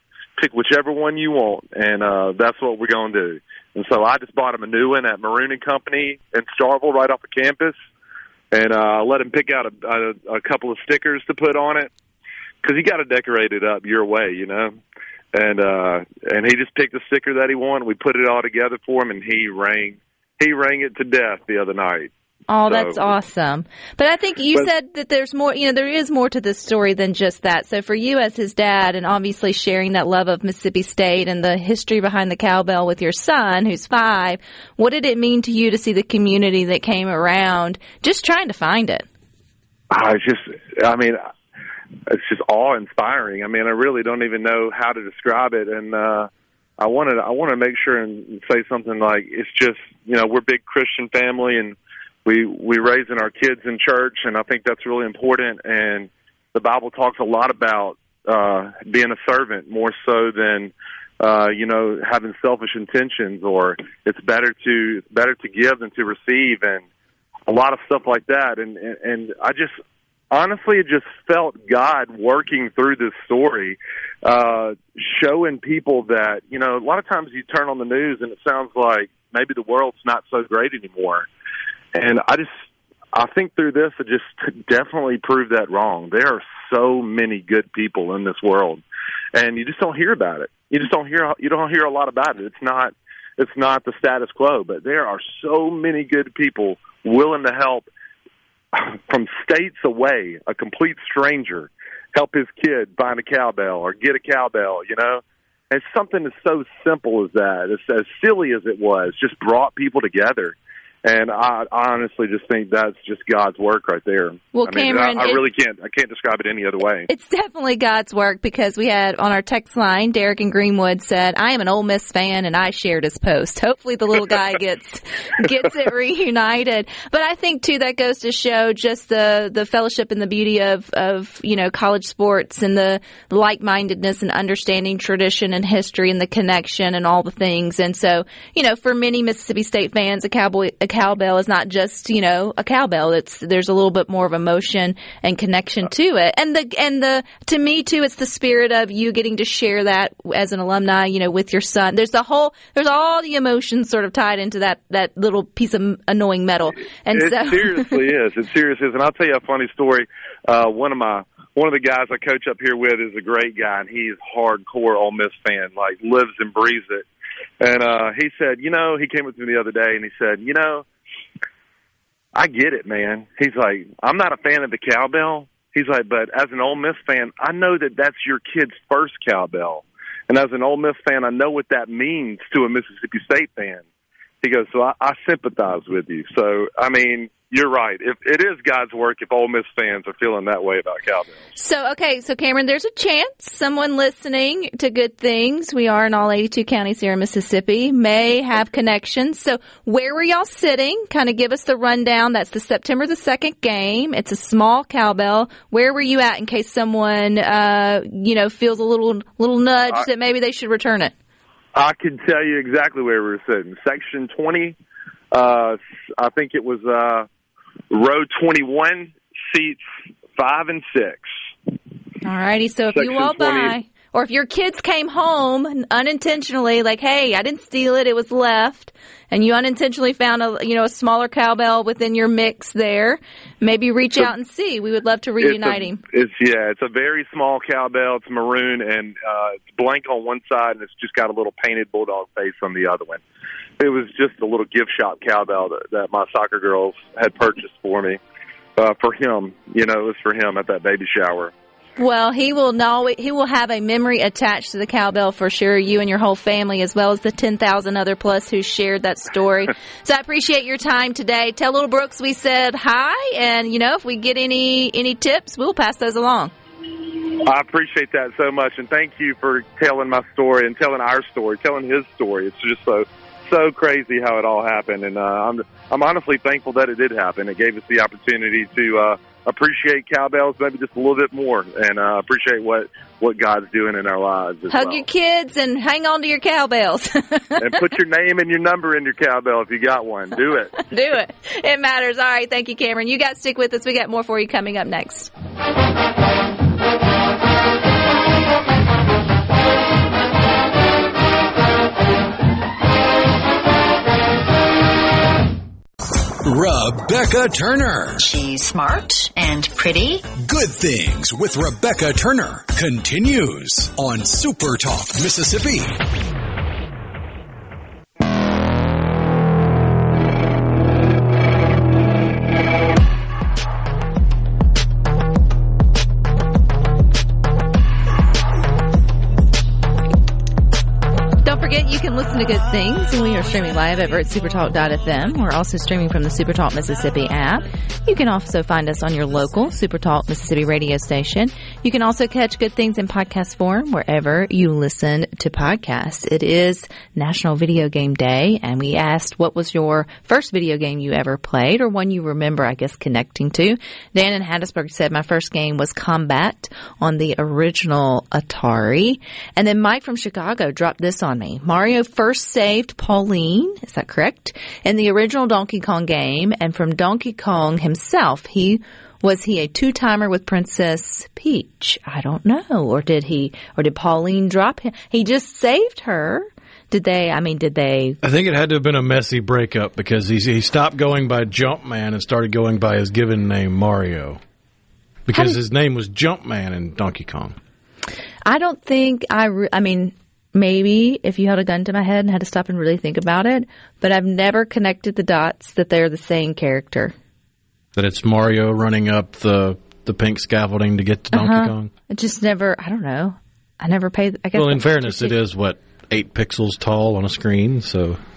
Pick whichever one you want, and uh, that's what we're going to do." And so I just bought him a new one at Maroon and Company in Starkville, right off the campus. and uh, let him pick out a, a, a couple of stickers to put on it because you got to decorate it up your way, you know. And uh, and he just picked the sticker that he wanted. We put it all together for him, and he rang he rang it to death the other night. Oh, So- that's awesome. But I think you But- said that there's more, you know, there is more to this story than just that. So for you as his dad and obviously sharing that love of Mississippi State and the history behind the cowbell with your son who's five, what did it mean to you to see the community that came around just trying to find it? I just, I mean, it's just awe inspiring. I mean, I really don't even know how to describe it. And, uh, I wanted, I want to make sure and say something like, it's just, you know, we're a big Christian family and we, we raising our kids in church. And I think that's really important. And the Bible talks a lot about, uh, being a servant more so than, uh, you know, having selfish intentions or it's better to, better to give than to receive. And, a lot of stuff like that and and, and I just honestly it just felt God working through this story uh showing people that you know a lot of times you turn on the news and it sounds like maybe the world's not so great anymore. And I just I think through this it just definitely proved that wrong. There are so many good people in this world and you just don't hear about it. You just don't hear you don't hear a lot about it. It's not it's not the status quo but there are so many good people willing to help from states away, a complete stranger help his kid find a cowbell or get a cowbell, you know? And something as so simple as that, as, as silly as it was, just brought people together. And I, I honestly just think that's just God's work right there. Well, I mean, Cameron, I, I really can't. I can't describe it any other way. It's definitely God's work because we had on our text line, Derek in Greenwood said, I am an Ole Miss fan and I shared his post. Hopefully the little guy gets, gets it reunited. But I think too that goes to show just the, the fellowship and the beauty of, of, you know, college sports and the like-mindedness and understanding tradition and history and the connection and all the things. And so, you know, for many Mississippi State fans, a cowboy, a cowbell is not just, you know, a cowbell. It's, there's a little bit more of emotion and connection to it. And the, and the, to me too, it's the spirit of you getting to share that as an alumni, you know, with your son. There's the whole, there's all the emotions sort of tied into that, that little piece of annoying metal. And it so, seriously is. It seriously is. And I'll tell you a funny story. Uh, one of my one of the guys I coach up here with is a great guy, and he's hardcore Ole Miss fan, like lives and breathes it. And uh, he said, you know, he came with me the other day, and he said, you know, I get it, man. He's like, I'm not a fan of the cowbell. He's like, but as an Ole Miss fan, I know that that's your kid's first cowbell, and as an Ole Miss fan, I know what that means to a Mississippi State fan. He goes, so I, I sympathize with you. So, I mean, you're right. If it is God's work, if Ole Miss fans are feeling that way about cowbells. So, okay, so Cameron, there's a chance someone listening to Good Things, we are in all 82 counties here in Mississippi, may have connections. So, where were y'all sitting? Kind of give us the rundown. That's the September the 2nd game. It's a small cowbell. Where were you at in case someone, uh, you know, feels a little, little nudge I- that maybe they should return it? I can tell you exactly where we were sitting. Section 20, uh, I think it was uh, row 21, seats 5 and 6. All righty. so if you Section walk 20. by, or if your kids came home unintentionally, like, hey, I didn't steal it, it was left, and you unintentionally found a, you know, a smaller cowbell within your mix there, maybe reach So- out and see. We would love to reunite it's a, him. It's yeah, it's a very small cowbell. It's maroon and uh, it's blank on one side, and it's just got a little painted bulldog face on the other one. It was just a little gift shop cowbell that, that my soccer girls had purchased for me uh, for him. You know, it was for him at that baby shower. Well, he will know, he will have a memory attached to the cowbell for sure, you and your whole family, as well as the 10,000 other plus who shared that story. so I appreciate your time today. Tell little Brooks we said hi, and you know, if we get any, any tips, we'll pass those along. I appreciate that so much, and thank you for telling my story and telling our story, telling his story. It's just so so crazy how it all happened, and uh, I'm I'm honestly thankful that it did happen. It gave us the opportunity to uh, appreciate cowbells maybe just a little bit more, and uh, appreciate what what God's doing in our lives. Hug well. your kids and hang on to your cowbells. and put your name and your number in your cowbell if you got one. Do it. Do it. It matters. All right. Thank you, Cameron. You got to stick with us. We got more for you coming up next. Rebecca Turner. She's smart and pretty. Good Things with Rebecca Turner continues on Super Talk Mississippi. Listen to good things. and We are streaming live over at supertalk.fm. We're also streaming from the Supertalk Mississippi app. You can also find us on your local Supertalk Mississippi radio station. You can also catch good things in podcast form wherever you listen to podcasts. It is National Video Game Day and we asked what was your first video game you ever played or one you remember, I guess, connecting to. Dan in Hattiesburg said my first game was Combat on the original Atari. And then Mike from Chicago dropped this on me. Mario first saved Pauline, is that correct? In the original Donkey Kong game and from Donkey Kong himself, he was he a two timer with Princess Peach? I don't know. Or did he, or did Pauline drop him? He just saved her. Did they, I mean, did they, I think it had to have been a messy breakup because he, he stopped going by Jumpman and started going by his given name, Mario. Because his name was Jumpman in Donkey Kong. I don't think I, re- I mean, maybe if you held a gun to my head and had to stop and really think about it, but I've never connected the dots that they're the same character. That it's Mario running up the, the pink scaffolding to get to Donkey Uh-huh. Kong. It just never, I don't know. I never paid, I guess. Well, in fairness, it is what, eight pixels tall on a screen, so.